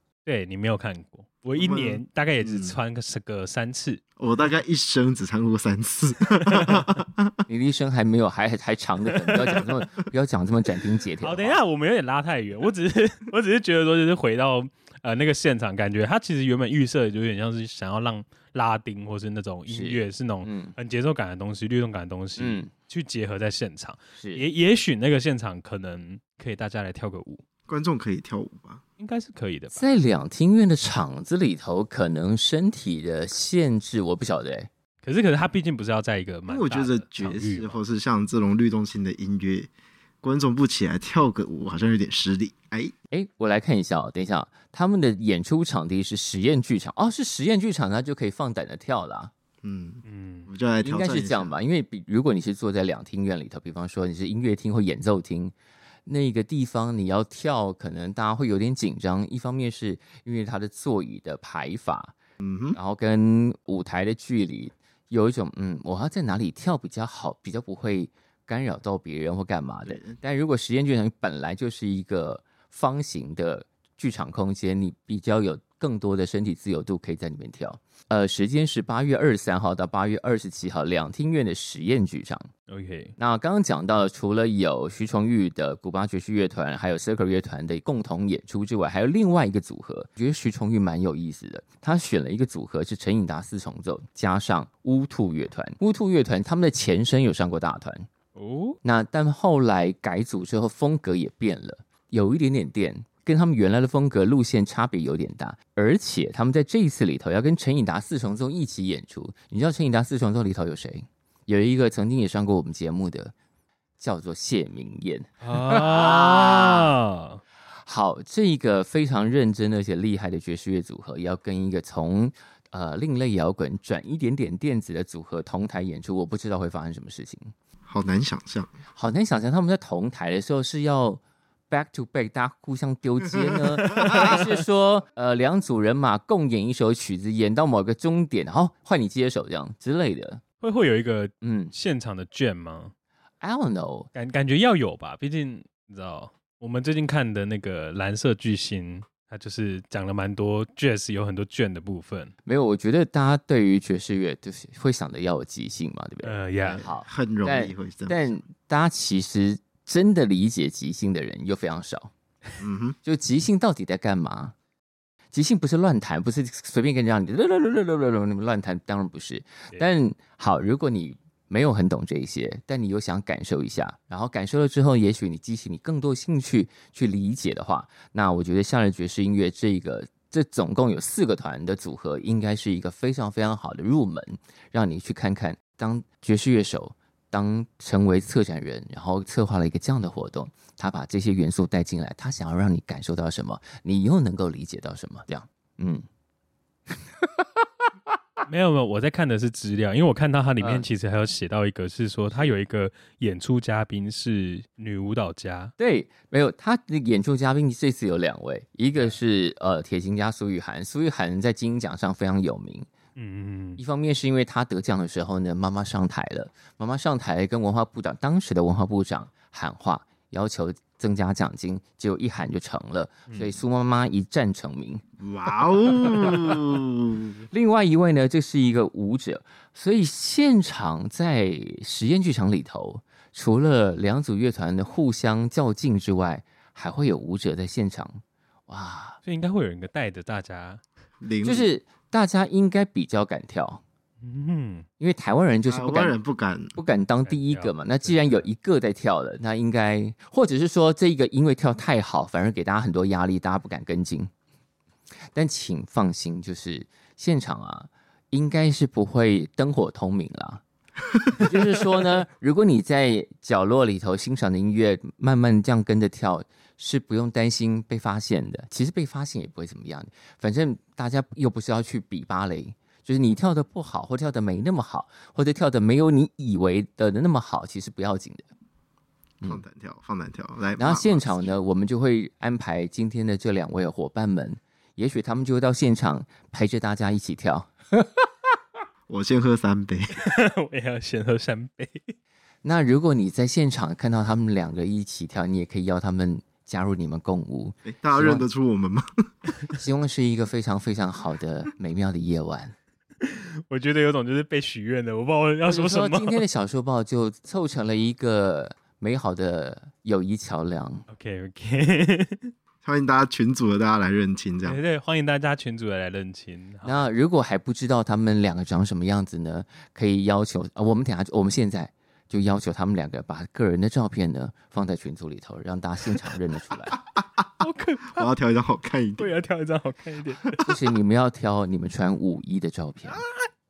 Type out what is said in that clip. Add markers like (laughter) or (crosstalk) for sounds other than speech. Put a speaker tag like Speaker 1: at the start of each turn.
Speaker 1: 对你没有看过，我一
Speaker 2: 我们
Speaker 1: 年大概也只
Speaker 2: 嗯
Speaker 1: 穿个是个三次。
Speaker 2: 我大概一生只穿过三次。
Speaker 3: 你的一生还没有还还还长的很，不要讲
Speaker 1: (laughs)
Speaker 3: 这么不要讲这么斩钉截铁。
Speaker 1: 好，等一，下，我们有点拉太远，我只是我只是觉得说，就是回到呃那个现场，感觉他其实原本预设有点像是想要让拉丁或是那种音
Speaker 3: 是
Speaker 1: 乐是那种
Speaker 3: 嗯
Speaker 1: 很节奏感的东西、律动感的东西、
Speaker 3: 嗯，
Speaker 1: 去结合在现场。也
Speaker 3: 是
Speaker 1: 也许那个现场可能可以大家来跳个舞，
Speaker 2: 观众可以跳舞吧？
Speaker 1: 应该是可以的吧？
Speaker 3: 在两厅院的场子里头，可能身体的限制我不晓得、欸。
Speaker 1: 可是可是他毕竟不是要在一个蛮
Speaker 2: 因为我
Speaker 1: 大
Speaker 2: 觉得
Speaker 1: 的场
Speaker 2: 爵
Speaker 1: 域
Speaker 2: 士
Speaker 1: 嘛
Speaker 2: 或是像这种律动性的音乐，观众不起来跳个舞好像有点失礼。哎，
Speaker 3: 哎，我来看一下哦，等一下哦，他们的演出场地是实验剧场哦，是实验剧场，那就可以放胆的跳啊啦。
Speaker 2: 嗯，我
Speaker 1: 嗯，
Speaker 2: 们就来
Speaker 3: 应
Speaker 2: 挑
Speaker 3: 该
Speaker 2: 战
Speaker 3: 是
Speaker 2: 一
Speaker 3: 这样
Speaker 2: 下
Speaker 3: 吧，因为比如果你是坐在两厅院里头，比方说你是音乐厅或演奏厅，那个地方你要跳，可能大家会有点紧张。一方面是因为它的座椅的排法，
Speaker 2: 嗯哼，
Speaker 3: 然后跟舞台的距离，有一种嗯，我要在哪里跳比较好，比较不会干扰到别人或干嘛的。但如果实验剧场本来就是一个方形的剧场空间，你比较有更多的身体自由度，可以在里面跳。呃，时间是八月二十三号到八月二十七号，两厅院的实验剧场。
Speaker 1: OK，
Speaker 3: 那刚刚讲到，除了有徐崇玉的古巴爵士乐团，还有 Circle 乐团的共同演出之外，还有另外一个组合，我觉得徐崇玉蛮有意思的。他选了一个组合是陈颖达四重奏加上乌兔乐团。乌兔乐团他们的前身有上过大团，
Speaker 1: 哦，
Speaker 3: 那但后来改组之后，风格也变了，有一点点变，跟他们原来的风格路线差别有点大。而且他们在这一次里头要跟陈以达四重奏一起演出。你知道陈以达四重奏里头有谁？有一个曾经也上过我们节目的，叫做谢明燕。
Speaker 1: 啊，
Speaker 3: 好，这一个非常认真而且厉害的爵士乐组合，也要跟一个从呃另类摇滚转一点点电子的组合同台演出，我不知道会发生什么事情。
Speaker 2: 好难想象。
Speaker 3: 好难想象他们在同台的时候是要 back to back，大家互相丢接呢，还是说呃两组人马共演一首曲子，演到某个终点，然后换你接手这样之类的？
Speaker 1: 会会有一个
Speaker 3: 嗯
Speaker 1: 现场的卷吗？
Speaker 3: ，I don't know。
Speaker 1: 感感觉要有吧，毕竟你知道，我们最近看的那个《蓝色巨星》，它就是讲了蛮多 jazz 有很多卷的部分。
Speaker 3: 没有，我觉得大家对于爵士乐就是会想着要有即兴嘛，对不对？
Speaker 1: 呃，yeah，
Speaker 3: 好
Speaker 2: 很容
Speaker 3: 但
Speaker 2: 易会这样。
Speaker 3: 但大家其实真的理解即兴的人又非常少。
Speaker 2: 嗯哼，
Speaker 3: 就即兴到底在干嘛？即兴不是乱弹，不是随便跟人家你乱乱乱乱你们乱弹，当然不是
Speaker 1: 对。
Speaker 3: 但好，如果你没有很懂这一些，但你又想感受一下，然后感受了之后，也许你激起你更多兴趣去理解的话，那我觉得夏日爵士音乐这个这总共有四个团的组合，应该是一个非常非常好的入门，让你去看看当爵士乐手。当成为策展人，然后策划了一个这样的活动，他把这些元素带进来，他想要让你感受到什么，你又能够理解到什么，这样，嗯，
Speaker 1: 没有没有，我在看的是资料，因为我看到它里面
Speaker 3: 嗯
Speaker 1: 其实还有写到一个，是说它有一个演出嘉宾是女舞蹈家，
Speaker 3: 对，没有他的演出嘉宾这次有两位，一个是呃铁琴家苏玉涵，苏玉涵在金鹰奖上非常有名，
Speaker 1: 嗯嗯
Speaker 3: 一方面是因为他得奖的时候呢，妈妈上台了，妈妈上台跟文化部长当时的文化部长喊话，要求增加奖金，结果一喊就成了，所以苏妈妈一战成名。
Speaker 2: 哇
Speaker 3: (laughs)
Speaker 2: 哦！
Speaker 3: 另外一位呢，这是一个舞者，所以现场在实验剧场里头，除了两组乐团的互相较劲之外，还会有舞者在现场。哇
Speaker 1: 嗯，，所以应该会有一个带着大家，
Speaker 2: 零
Speaker 3: 就是大家应该比较敢跳，
Speaker 1: 嗯，
Speaker 3: 因为台湾人就是
Speaker 2: 台
Speaker 3: 不
Speaker 2: 湾
Speaker 3: 敢
Speaker 2: 人啊不敢，
Speaker 3: 不敢当第一个嘛。那既然有一个在跳了，那应该或者是说这个因为跳太好，反而给大家很多压力，大家不敢跟进。但请放心，就是现场啊，应该是不会灯火通明啦。就是说呢，如果你在角落里头欣赏的音乐，慢慢这样跟着跳，是不用担心被发现的。其实被发现也不会怎么样，反正大家又不是要去比芭蕾，就是你跳的不好，或跳的没那么好，或者跳的没有你以为的那么好，其实不要紧的。
Speaker 2: 放胆跳，放胆跳，来。
Speaker 3: 嗯然后
Speaker 2: 马
Speaker 3: 现
Speaker 2: 马
Speaker 3: 场
Speaker 2: 斯
Speaker 3: 呢，我们就会安排今天的这两位伙伴们，也许他们就会到现场陪着大家一起跳。
Speaker 2: 我先喝
Speaker 3: (laughs)
Speaker 2: 三杯，
Speaker 1: (laughs) 我也要先喝三杯。
Speaker 3: 那如果你在现场看到他们两个一起跳，你也可以邀他们加入你们共舞，
Speaker 2: 诶大家认得出我们吗？ (laughs)
Speaker 3: 希望是一个非常非常好的美妙的夜
Speaker 1: (laughs)
Speaker 3: 晚。
Speaker 1: 我觉得有种就是被许愿的，我不知道我要说什
Speaker 3: 或者
Speaker 1: 么
Speaker 3: 今。天的小书报就凑成了一个美好的友谊桥梁。
Speaker 1: OK OK，
Speaker 2: 欢迎大家群组的大家来认亲，这样
Speaker 3: (laughs)
Speaker 1: 对对，欢迎大家群主来认亲。好
Speaker 3: 那如果还不知道他们两个长什么样子呢，可以要求啊，我们等下就我们现在就要求他们两个把个人的照片呢放在群组里头，让大家现场认得出来。
Speaker 1: 好可
Speaker 2: 我
Speaker 1: 怕，
Speaker 2: 要挑一张好看一
Speaker 1: 我
Speaker 2: 点。
Speaker 1: 也要跳一张好看一点。
Speaker 3: 就是你们要挑你们穿五一的照片。